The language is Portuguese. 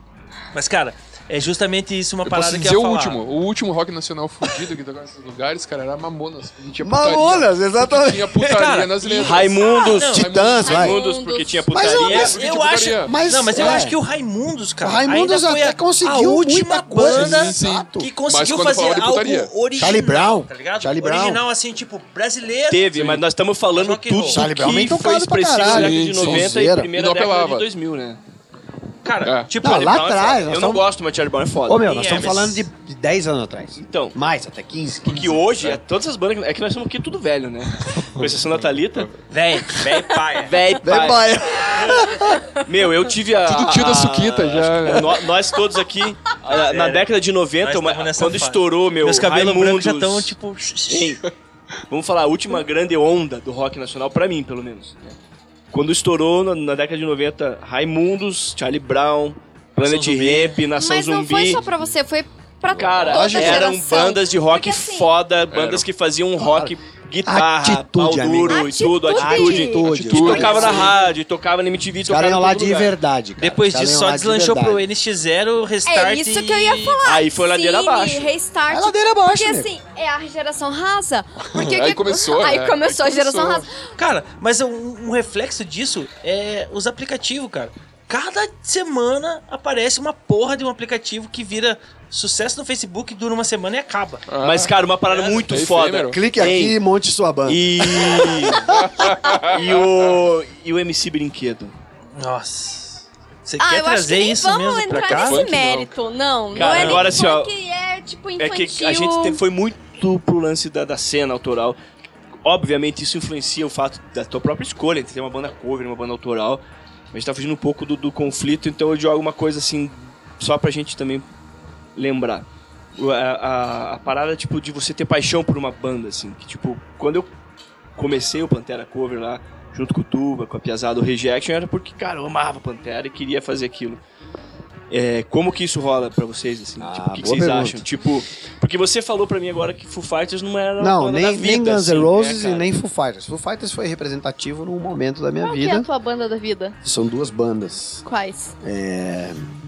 Mas, cara, é justamente isso uma Eu parada posso que dizer eu ia o falar. último. O último rock nacional fudido que tocava nesses lugares, cara, era Mamonas. Não tinha putaria. Mamonas, Não exatamente. tinha putaria Cara, nas letras. Raimundos, Ah, não, Titãs, vai. Raimundos, Ah, porque tinha Mas eu- putaria. Mas Porque eu tinha acho. putaria. Mas, não, mas eu é, acho que o Raimundos, o cara, Raimundos ainda foi até a, conseguiu a última muita coisa. banda Sim, sim. Exato. que conseguiu Mas quando fazer fala de putaria. algo original, Charlie Brown. tá ligado? Charlie Brown. Original, assim, tipo, brasileiro. Teve, mas nós estamos falando Rock and tudo roll. Charlie Brown bem que foi tocado expressivo pra na caralho. década de Sim, 90 e sonzeira. primeira E não década de apelava. 2000, né? Cara, É. tipo, Não, Charlie lá Brown é foda. atrás, Eu nós não estamos- gosto, mas Charlie Brown é foda. Ô meu, nós É, estamos mas- falando de de 10 anos atrás. Então, Mais, até 15. porque hoje, é, todas as bandas... É que nós somos aqui tudo velho, né? Com exceção da Thalita. velho, velho paia. Véi, Vem, pai. Meu, eu tive a... Tudo tio a- da Suquita já, né? No- nós todos aqui, a- na É. década de 90, Nós uma- tamo quando nessa fase. estourou, meu, Meus cabelos Raimundos, brancos já estão, tipo. Sim. Vamos falar, a última grande onda do rock nacional, pra mim, pelo menos. né? Quando estourou na, na década de 90, Raimundos, Charlie Brown, Planet Nação Zumbi. Ramp, Nação Mas não Zumbi. foi só pra você, foi pra Cara, toda eram geração. bandas de rock Porque, assim, foda, bandas que faziam rock guitarra, Atitude, pau duro amigo. e tudo, Atitude. atitude. Atitude. E Tudo. tocava na rádio, tocava na MTV, Os caras tocava iam em lá todo de lugar. verdade. cara. Depois Os caras disso, iam só lá de deslanchou pro verdade. NX0, Restart. É isso que eu ia falar. Aí foi ladeira Cine, abaixo. Restart. É ladeira abaixo, Porque nego. assim, é a geração rasa. Porque Aí que- começou, Aí né? começou a Aí geração começou. rasa. Cara, mas um, um reflexo disso é os aplicativos, cara. Cada semana aparece uma porra de um aplicativo que vira sucesso no Facebook, dura uma semana e acaba. Ah, Mas, cara, uma parada muito é foda. efêmero. Clique aqui e monte sua banda. E. e, o, e o MC Brinquedo. Nossa. Você Ah, eu quer acho que trazer nem isso vamos mesmo pra entrar cá? nesse Funk, não. mérito. Não, não Cara, é nem agora, assim, ó, funk, é tipo É infantil. que a gente tem- foi muito pro lance da, da cena autoral. Obviamente isso influencia o fato da tua própria escolha, entre ter uma banda cover, uma banda autoral. A gente tá fugindo um pouco do, do conflito, então eu jogo uma coisa assim, só pra gente também lembrar. O- A, a- a parada, tipo, de você ter paixão por uma banda, assim. Que, tipo, quando eu comecei o Pantera Cover lá, junto com o Tuba, com a Piazada, o Rejection, era porque, cara, eu amava Pantera e queria fazer aquilo. É, como que isso rola pra vocês, assim? Ah, tipo, o que, que boa vocês pergunta. acham? Tipo, porque você falou pra mim agora que Foo Fighters não era uma Não, banda da nem, vida, nem Guns assim, N' né, Roses e cara? nem Foo Fighters. Foo Fighters foi representativo num momento da minha Qual que é a vida. tua banda da vida? São duas bandas, Quais?